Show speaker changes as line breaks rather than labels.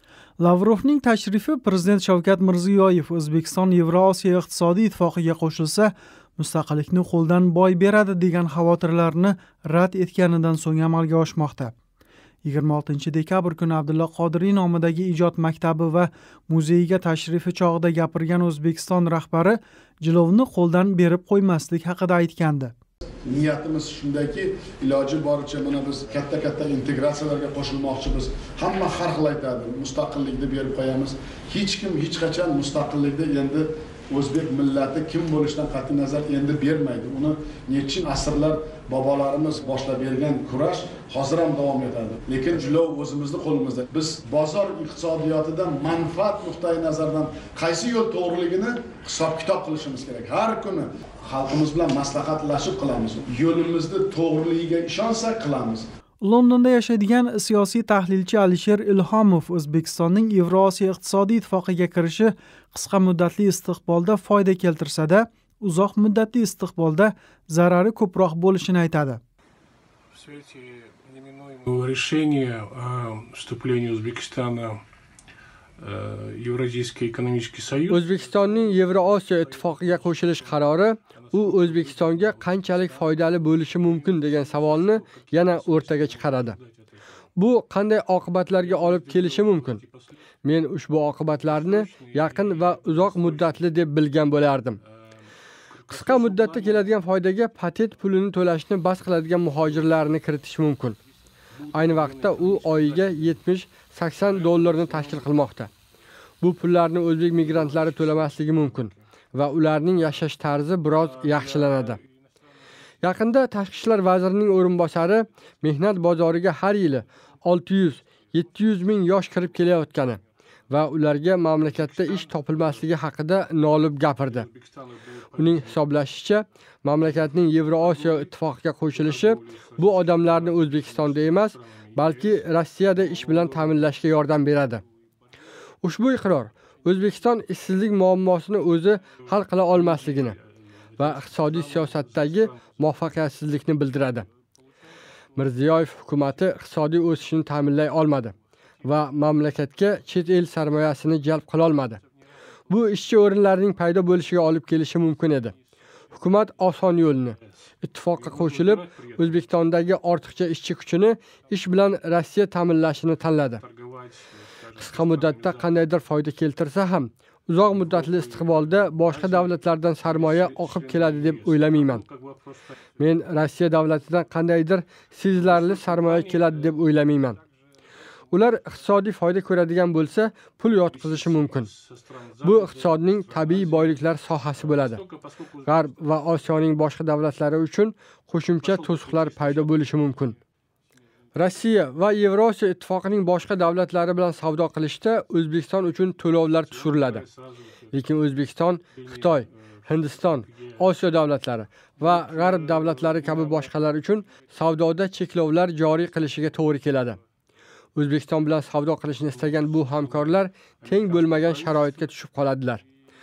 Lavrovning tashrifi prezident shavkat mirziyoyev o'zbekiston yevroosiyo iqtisodiy ittifoqiga qo'shilsa mustaqillikni qo'ldan boy beradi degan xavotirlarni rad etganidan so'ng amalga oshmoqda. Yigirma oltinchi dekabr kuni abdulla qodiriy nomidagi ijod maktabi va muzeyiga tashrifi chog'ida gapirgan o'zbekiston rahbari jilovni qo'ldan berib qo'ymaslik haqida aytgandi.
Niyatimiz shundaki iloji boricha mana biz katta katta integratsiyalarga qo'shilmoqchimiz. Hamma har xil aytadi mustaqillikni berib qo'yamiz. Hech kim hech qachon mustaqillikni endi o'zbek millati kim bo'lishidan qat'iy nazar endi bermaydi. Uni necha asrlar bobolarimiz boshlab bergan kurash hozir ham davom etadi. Lekin jilov o'zimizni qo'limizda. Biz bozor iqtisodiyotidan manfaat nuqtai nazaridan qaysi yo'l to'g'riligini hisob kitob qilishimiz kerak. Har kuni xalqimiz bilan maslahatlashib qilamiz. Yo'limizni to'g'riligiga ishonsak qilamiz.
Londonda yashaydigan siyosiy tahlilchi alisher ilhomov o'zbekistonning yevroosiyo iqtisodiy ittifoqiga kirishi qisqa muddatli istiqbolda foyda keltirsada uzoq muddatli istiqbolda zarari ko'proq bo'lishini aytadi.
Решение о вступлении Узбекистана Э, Евразийский экономический союз
O'zbekistonning Yevroosiyo ittifoqiga qo'shilish qarori u O'zbekistonga qanchalik foydali bo'lishi mumkin degan savolni yana o'rtaga chiqaradi. Bu qanday oqibatlarga olib kelishi mumkin? Men ushbu oqibatlarni yaqin va uzoq muddatli deb bilgan bo'lardim. Qisqa muddatda keladigan foydaga patent pulini to'lashni bas qiladigan muhojirlarni kiritish mumkin. Ayni vaqtda u oyiga 70-80 dollarni tashkil qilmoqda. Bu pullarni o'zbek migrantlari to'lamasligi mumkin. va ularning yashash tarzi biroz yaxshilanadi. Yaqinda Tashqi ishlar vazirining o'rinbosari mehnat bozoriga har yili 600-700 ming yosh kirib kelayotgani va ularga mamlakatda ish topilmasligi haqida nolib gapirdi. Uning hisoblashicha, mamlakatning Yevroosiyo ittifoqiga qo'shilishi bu odamlarni O'zbekistonda emas, balki Rossiyada ish bilan ta'minlashga yordam beradi. Ushbu iqror O'zbekiston ishsizlik muammosini o'zi hal qila olmasligini va iqtisodiy siyosatdagi muvaffaqiyatsizlikni bildiradi. Mirziyoyev hukumatı iqtisodiy o'sishni ta'minlay olmadi va mamlakatga chet el sarmoyasini jalb qila olmadi. Bu ishchi o'rinlarining paydo bo'lishiga olib kelishi mumkin edi. Hukumat oson yo'lni ittifoqqa qo'shilib, O'zbekistondagi ortiqcha ishchi kuchini ish bilan Rossiya ta'minlashini tanladi. qisqa muddatda qandaydir foyda keltirsa ham uzoq muddatli istiqbolda boshqa davlatlardan sarmoya oqib keladi deb o'ylamayman men rossiya davlatidan qandaydir sezilarli sarmoya keladi deb o'ylamayman ular iqtisodiy foyda ko'radigan bo'lsa pul yotqizishi mumkin bu iqtisodning tabiiy boyliklar sohasi bo'ladi g'arb va osiyoning boshqa davlatlari uchun qo'shimcha to'siqlar paydo bo'lishi mumkin Rossiya va Yevrosiyo ittifoqining boshqa davlatlari bilan savdo qilishda O'zbekiston uchun to'lovlar tushiriladi. Lekin O'zbekiston, Xitoy, Hindiston, Osiyo davlatlari va G'arb davlatlari kabi boshqalar uchun savdoda cheklovlar joriy qilishiga to'g'ri keladi. O'zbekiston bilan savdo qilishni istagan bu hamkorlar teng bo'lmagan sharoitga tushib qoladilar.